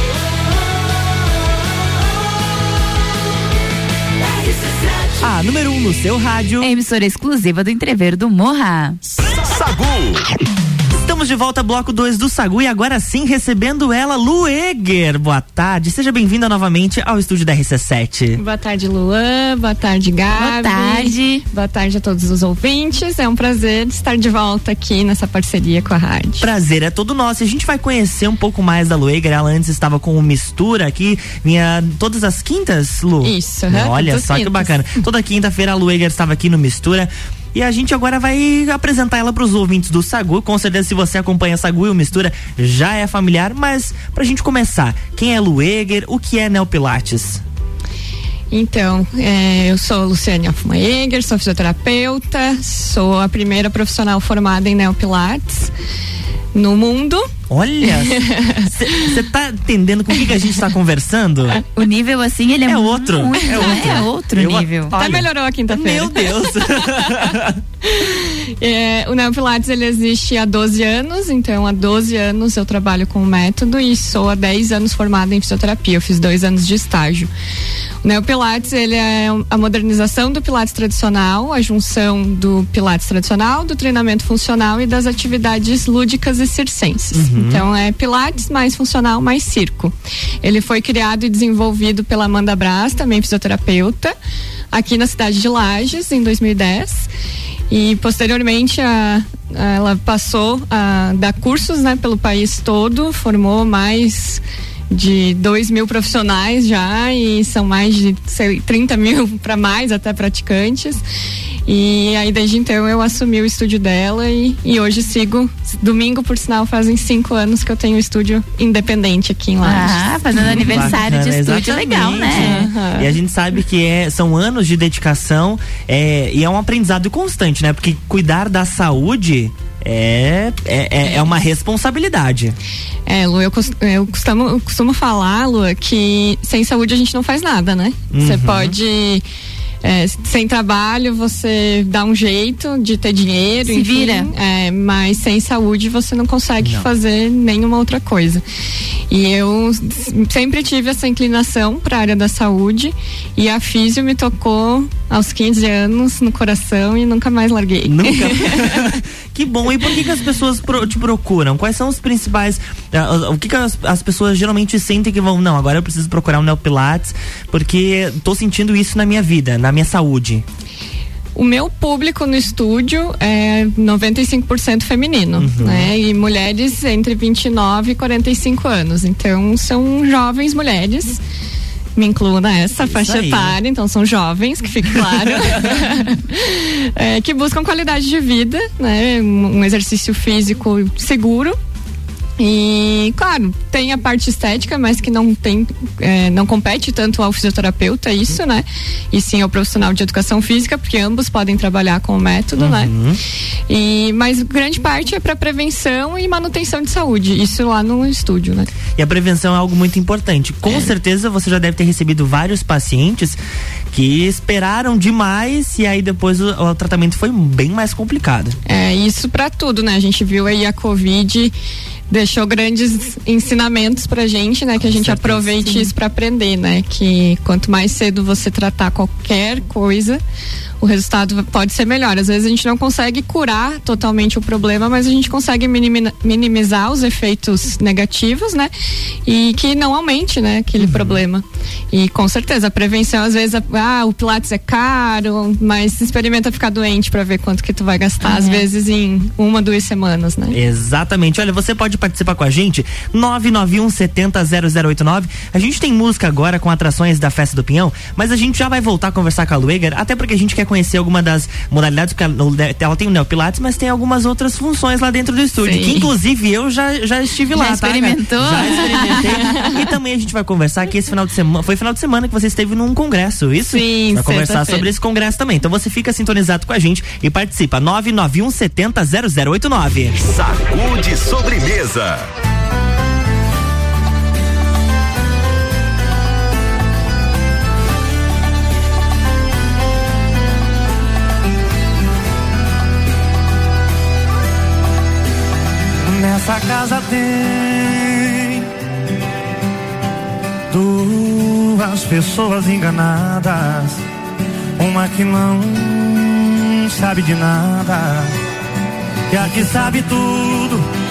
A número 1 um no seu rádio. Emissora exclusiva do Entreveiro do Morra. Sagu. Estamos de volta, bloco 2 do Sagu e agora sim recebendo ela, Lueger. Boa tarde, seja bem-vinda novamente ao estúdio da RC7. Boa tarde, Luan. Boa tarde, Gabi. Boa tarde. Boa tarde a todos os ouvintes. É um prazer estar de volta aqui nessa parceria com a rádio. Prazer é todo nosso. A gente vai conhecer um pouco mais da Lueger. Ela antes estava com o Mistura aqui, vinha todas as quintas, Lu? Isso, né? uhum, Olha só as que quintas. bacana. Toda quinta-feira a Lueger estava aqui no Mistura. E a gente agora vai apresentar ela para os ouvintes do Sagu. Com certeza, se você acompanha Sagu e o Mistura, já é familiar. Mas, pra gente começar, quem é Lueger? O que é Neopilates? Então, é, eu sou Luciane Hoffmann sou fisioterapeuta, sou a primeira profissional formada em Neopilates no mundo. Olha, você tá entendendo com o que, que a gente tá conversando? O nível assim, ele é, É outro, muito, é outro. É outro Eu- nível. Até melhorou a quinta-feira. Meu Deus! É, o Neopilates ele existe há 12 anos, então há 12 anos eu trabalho com o método e sou há 10 anos formada em fisioterapia. Eu fiz dois anos de estágio. O Neopilates ele é a modernização do Pilates tradicional, a junção do Pilates tradicional, do treinamento funcional e das atividades lúdicas e circenses. Uhum. Então é Pilates mais funcional mais circo. Ele foi criado e desenvolvido pela Amanda Brás, também fisioterapeuta, aqui na cidade de Lages em 2010. E posteriormente a, a- ela passou a dar cursos né, pelo país todo, formou mais de 2 mil profissionais já e são mais de sei, 30 mil para mais até praticantes. E aí desde então eu assumi o estúdio dela e, e hoje sigo. Domingo, por sinal, fazem cinco anos que eu tenho um estúdio independente aqui em Lages. Ah, fazendo aniversário de estúdio, legal, né? exatamente. E a gente sabe que é, são anos de dedicação é, e é um aprendizado constante, né? Porque cuidar da saúde é, é, é- é uma responsabilidade. É, Lu, eu, eu costumo, eu costumo falar, Lu, que sem saúde a gente não faz nada, né? Você Uhum. pode é, sem trabalho você dá um jeito de ter dinheiro, Se enfim, vira. é, mas sem saúde você não consegue Não. fazer nenhuma outra coisa. E eu sempre tive essa inclinação para a área da saúde e a físio me tocou aos 15 anos no coração e nunca mais larguei. Nunca. que bom. E por que, que as pessoas pro- te procuram? Quais são os principais. ah, o que, que as, as pessoas geralmente sentem que vão. Não, agora eu preciso procurar um Neopilates porque tô sentindo isso na minha vida, na minha saúde. O meu público no estúdio é 95% feminino, Uhum. né? E mulheres entre 29 e 45 anos. Então são jovens mulheres. Me incluo nessa faixa aí. etária, então são jovens, que fique claro. É, que buscam qualidade de vida, né? Um exercício físico seguro. E, claro, tem a parte estética, mas que não tem, é, não compete tanto ao fisioterapeuta, isso, né? E sim ao profissional de educação física, porque ambos podem trabalhar com o método, né? E, mas grande parte é para prevenção e manutenção de saúde, isso lá no estúdio, né? E a prevenção é algo muito importante. Com certeza você já deve ter recebido vários pacientes que esperaram demais e aí depois o, o tratamento foi bem mais complicado. É isso para tudo, né? A gente viu aí a Covid deixou grandes ensinamentos pra gente, né? Que a gente aproveite isso para aprender, né? Que quanto mais cedo você tratar qualquer coisa, o resultado pode ser melhor. Às vezes a gente não consegue curar totalmente o problema, mas a gente consegue minimi- minimizar os efeitos negativos, né? E que não aumente, né? Aquele problema. E com certeza a prevenção às vezes ah, o pilates é caro, mas experimenta ficar doente para ver quanto que tu vai gastar às É. vezes em uma, duas semanas, né? Exatamente. Olha, você pode participar com a gente, 991 70 0089. A gente tem música agora com atrações da Festa do Pinhão, mas a gente já vai voltar a conversar com a Lueger, até porque a gente quer conhecer alguma das modalidades, porque ela, ela tem o Neopilates, mas tem algumas outras funções lá dentro do estúdio, Sim. que inclusive eu já, já estive Já lá, tá? experimentou? Já experimentei. e também a gente vai conversar que esse final de semana, foi final de semana que você esteve num congresso, isso? Sim, Vai conversar sobre esse congresso também. Então você fica sintonizado com a gente e participa, 991 70 0089. Sacude sobremesa. Nessa casa tem duas pessoas enganadas. Uma que não sabe de nada. E a que sabe tudo,